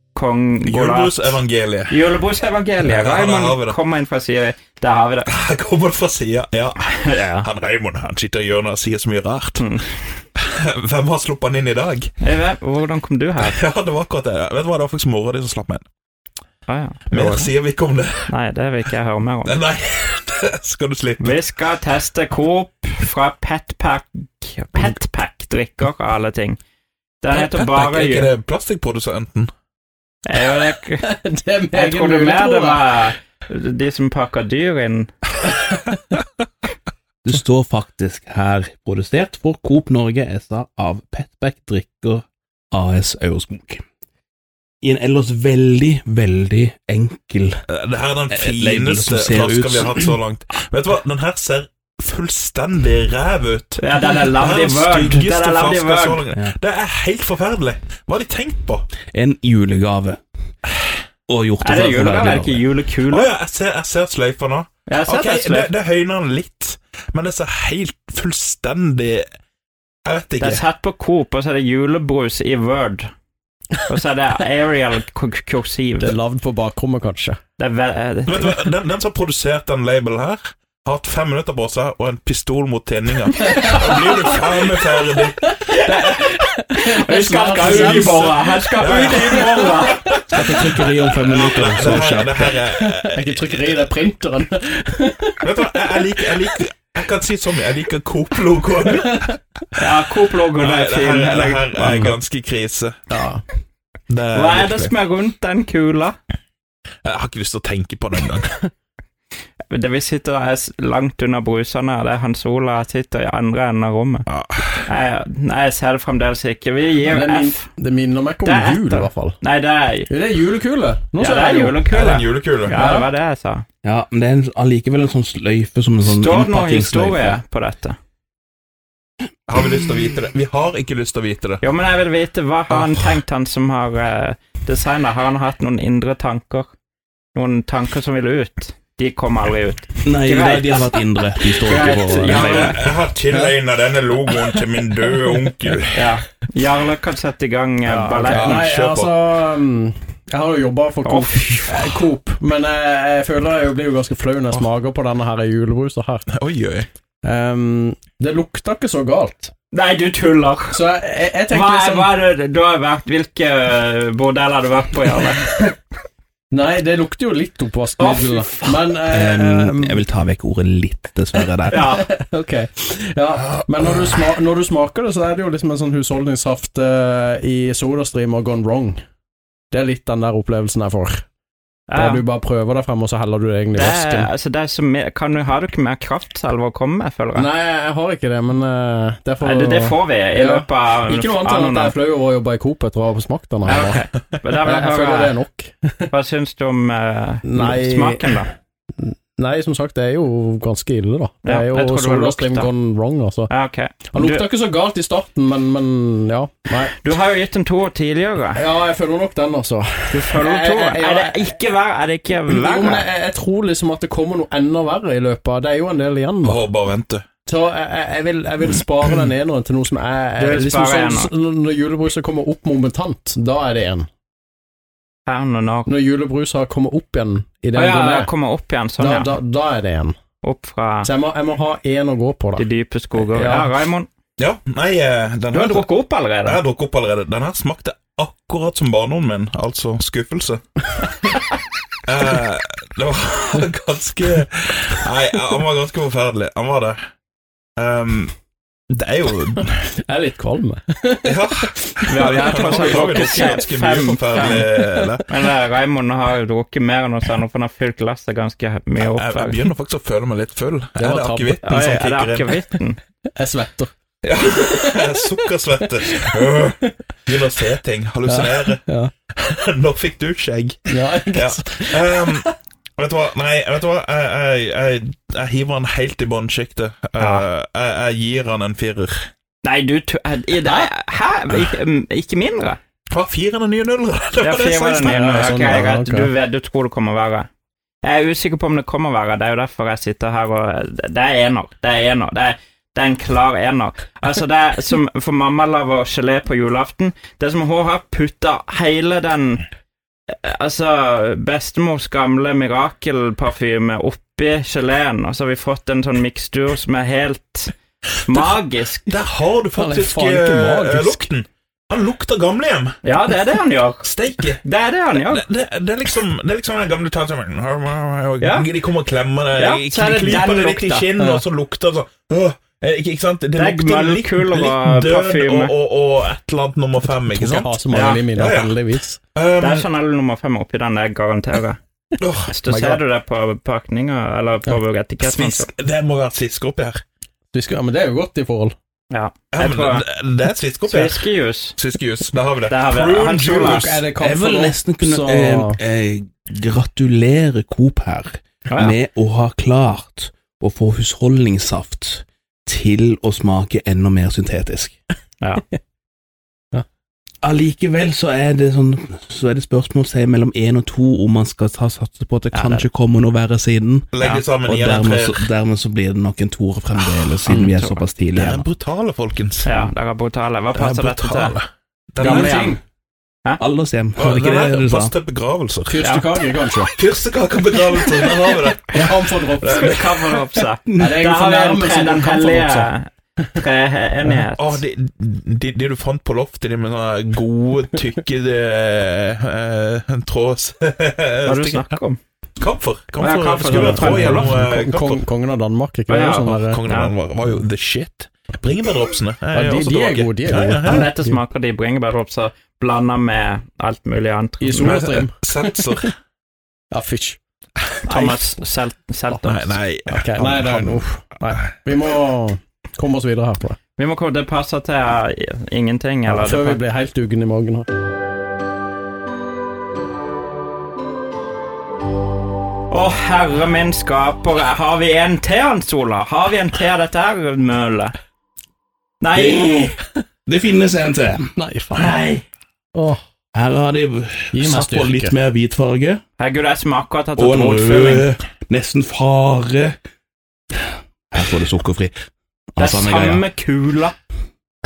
Kong Golat. Julebrusevangeliet. Ja, Julebrusevangeliet. der har vi Raymond det. kommer inn fra sida. Der har vi det. Her kommer det fra sida. Ja. Ja. Han Raymond han sitter i hjørnet og sier så mye rart. Mm. Hvem har sluppet han inn i dag? Eva, Hvordan kom du her? Ja, det var akkurat det. Vet du hva, det var faktisk mora di som slapp meg inn. Ah, ja. Mer sier vi ikke om det. Nei, det vil ikke jeg høre mer om. Nei, det skal du slippe. Vi skal teste Coop fra Petpack. Petpack drikker og alle ting. Den heter bare Er ikke Jul... det plastikkprodusenten? Jeg, jeg, Det er jeg meget trodde mulig, mer tror det jeg. var de som pakker dyr inn. Det står faktisk her produsert for Coop Norge SA av Petback Drikker AS Aurskog. I en ellers veldig, veldig enkel Eh, Det her er den Et Eh, label fineste som ser ut flaska vi som- har hatt så langt. Vet du hva, den her ser fullstendig ræv ut. Ja, den er Det her lagd er i den Word. Den styggeste er lagd i flaska så Word. Ja. langt. Det er helt forferdelig. Hva har de tenkt på? Å En julegave. Og gjort Er det for- for julegave? Er det verden ikke over. julekule? ja, jeg ser, jeg ser sløyfa nå. Jeg har Ok, sett det. det, Sløyf. det høyner den litt, men det ser helt fullstendig Jeg vet Det ikke. er satt på Coop, og så er det julebrus i Word. Og så er det Arial kur- kursiv. Det er lagd på bakrommet, kanskje. Det er vel, eh, Vet du hva, den, den som har produsert den labelen her, har hatt fem minutter på seg og en pistol mot tinninga. Da blir du faen meg ferdig. Jeg skal ut i morgen! Jeg skal ut i morgen! Skal til trykkeri om fem minutter, Det, så det, her, skjerp det her er Det er ikke trykkeri, det er printeren. Vet du hva, jeg, jeg liker jeg liker jeg kan si så mye. Jeg liker Coop-logoen. Nei, Ja, Coop-logoen Det er her, fin. det her er ganske krise. Ja. Det er Hva er det virkelig- som er rundt den kula? Jeg har ikke lyst til å tenke på det engang. Det Vi sitter og er s- langt unna brusene, og det er Hans Ola sitter i andre enden av rommet. Ja. Jeg, nei, jeg ser det fremdeles ikke. Vi Ja, gir men min- F. Det minner meg Det er om jul, etter. i hvert fall. Nei, det er, Ja, Det er julekule. Nå ja, ser det er jeg jo. Er det en julekule. julekule? Ja, det var det jeg sa. Ja, men det er en- allikevel en sånn sløyfe som en sånn Står det noe innpakningssløyfe. historie på dette? Har vi lyst til å vite det? Vi har ikke lyst til å vite det. Jo, men jeg vil vite, hva har Ah. han tenkt, han som har uh, designa? Har han hatt noen indre tanker? Noen tanker som vil ut? De kommer aldri ut. Nei, Greit. de har vært indre. De står ikke Greit, for ja. Jeg, jeg har tilegna denne logoen til min døde onkel. Ja. Jarle kan sette i gang uh, balletten. Nei, kjør på. altså um, Jeg har jo jobba for Coop, eh, Coop men jeg, jeg føler jeg blir jo ganske flau når jeg smaker på denne her julebrusa her. Oi, oi. Um, det lukta ikke så galt. Nei, du tuller! Så jeg, jeg, jeg Hva tenkte er, liksom hva er det du har vært? Hvilke eh, bordeller har du vært på, Jarle? Nei, det lukter jo litt oppvaskmiddel, Å, da. Men eh, Um, jeg vil ta vekk ordet litt, dessverre, der. Ja. Ok, ja, men når du, sma når du smaker det, så er det jo liksom en sånn husholdningssaft eh, i sodastream og gone wrong. Det er litt den der opplevelsen jeg får. Ja. Der du bare prøver deg frem, og så heller du det egentlig Det i er, vasken. altså, det er så mer, kan du, har du ikke mer kraftsalve å komme med, føler jeg? Nei, jeg har ikke det, men eh, det får Nei, det, det får vi i Ja. løpet av Ikke noe annet enn at jeg er flau over å jobbe i Coop etter å ha smakt den. Ja, her. ok. Men da vil Jeg, jeg jeg føler det høre, er nok. hva syns du om eh, Nei. smaken, da? Nei, som sagt, det er jo ganske ille, da. Det Ja, er jeg jo tror det var sodastream lukta. gone wrong, altså. Ja, ok. Han Du- lukta ikke så galt i starten, men, men ja. Nei. Du har jo gitt en toer tidligere. Ja, jeg føler nok den, altså. Du føler Jeg- toer. jeg- jeg- Er det ikke verre? Er det ikke Jo, men verre? jeg, jeg tror liksom at det kommer noe enda verre i løpet av Det er jo en del igjen. da Å, bare vent, du. Så jeg, jeg, jeg, vil, jeg vil spare den eneren til noe som er Du vil liksom spare sånn, sånn, Når julebruset kommer opp momentant, da er det en. Her nå, nå. Når julebruset har kommet opp igjen i Å den ja, den jeg er, kommer opp igjen, sånn, da, ja. da, da er det en. Opp fra Så jeg må, jeg må ha en å gå på, da. de dype skoger. Ja, Ja. Raymond. Ja, nei, eh, den Du har her drukket opp Jeg allerede. har drukket opp allerede. Den her smakte akkurat som barndommen min, altså skuffelse. eh, det var ganske Nei, han var ganske forferdelig. Han var det. Ehm, det er jo Jeg er litt kvalm. jeg. Ja. Ja, vi har tross alt Vi har jo drukket drukket ganske fem- mye forferdelig eller? Men eh, Raymond har jo drukket mer enn oss andre, for han har fylt glasset ganske mye opp. Jeg, jeg begynner faktisk å føle meg litt full. Er det tabbe. Ja, akevitten som sånn er det kicker inn? akevitten? Jeg svetter. Jeg Sukkersvette. Øh, Begynner å se ting. Hallusinere. Ja. Når fikk du skjegg? Ja, ikke Ja. sant? Ehm, vet du hva? Nei, vet du hva? Jeg, jeg, jeg, jeg hiver han helt i bånnsjiktet. Ja. jeg, jeg gir han en firer. Nei, du tu- eh, i det, Hæ? Ikke, mm, ikke mindre? Hva, fire er den nye nulleren? Det Ja, var det fire jeg sa i er den stad. ene. Ja, Ok, sånn, ja, greit. ok. Du vet, du tror det kommer verre. Jeg er usikker på om det kommer verre. Det er jo derfor jeg sitter her og Det er ener. Det er ener. Det er, det er en klar ener. Altså, det er som for mamma lager gelé på julaften. Det er som hun har putta hele den eh, Altså, bestemors gamle mirakelparfyme oppi geleen, og så har vi fått en sånn mikstur som er helt magisk. Der har du faktisk faen ikke eh, magisk. lukten. Han lukter gamlehjem. Ja, det er det han gjør. Steike. Det er det han gjør. Det, det, det, er liksom, det er liksom den gamle tanten Ja. De kommer og klemmer deg, Ja, de så er det klyper den deg litt i lukta. kinnet, og så lukter det sånn Åh, eh, ikke, ikke sant? Det, er lukter litt, møllkuler og litt død og, parfyme. og, og et eller annet nummer fem, ikke Jeg sant? har så mange Ja. i mine, Ja, ja. heldigvis. Um, Det er sånn. Chanel nummer fem oppi den, det garanterer jeg. åh, Så ser du det på pakninga, eller på etiketten. altså. svisk, det må være svisk oppi her. Du skal, men det er jo godt i forhold. Ja. Ja, Jeg men tror- det, det er svisk oppi her. Sviskejus. Sviskejus, der har vi det. Der har vi det. Prune Han tror juice. det. Er det Jeg vil for oss, nesten kunne så- eh, eh, gratulere Coop her Ja, ja. med å ha klart å få husholdningssaft til å smake enda mer syntetisk. Ja. Ja. Allikevel så er det sånn Så er det spørsmålstegn mellom én og to om man skal ta satse på at det Ja, det- kanskje kommer noe verre siden. Legge sammen Og igjen dermed tre. så, dermed så blir det nok en toer fremdeles, siden vi er såpass tidlig Dere her. er brutale, folkens. ja, dere er brutale. Hva Dere er passer dette til? brutale. Den Gamle er- gjeng. Alders hjem, Åh, var det den ikke er- det du sa? Pass til begravelser. Fyrstekake, kanskje? Fyrstekakebegravelser, der har vi det. Han får drops. Det cover opp seg. Er det Der en har vi en fornærmelse tre, du den kan få drops hellige av? treenighet. Ah, de, de, de du fant på loftet, de med sånne gode, tykke eh, tråds Hva er det du snakker om? Kamfer! Å, ja, Kamfer kamfer. skulle være tråd gjennom eh, Kong- kamfer. Kong, kongen av Danmark, ikke Ja, det? ja. Sånn der, Kongen av Danmark var jo the shit. Bringebærdropsene. Ja, de- de er gode, de er gode. Men dette smaker de bringebærdropser blanda med alt mulig annet. I solostream. Seltzer. Ja, fysj. Thomas Sel- Nei, Seltons. nei. Ok, nei, det er uff. Nei. Vi må komme oss videre her på det. Vi må komme, det passer til eh, ingenting, eller Før vi det, blir helt ugen i magen her. Å, herre min skaper, har vi en til, han Sola? Har vi en til av dette her mølet? Nei! Det finnes en til. Nei, faen. Nei! Åh, Her har de Gi meg satt på styrke. litt mer hvit farge. Herregud, jeg smaker at jeg har Og en tatt rotfylling. rød, nesten fare. Her får du sukkerfri. Det Av er samme greia. samme kula.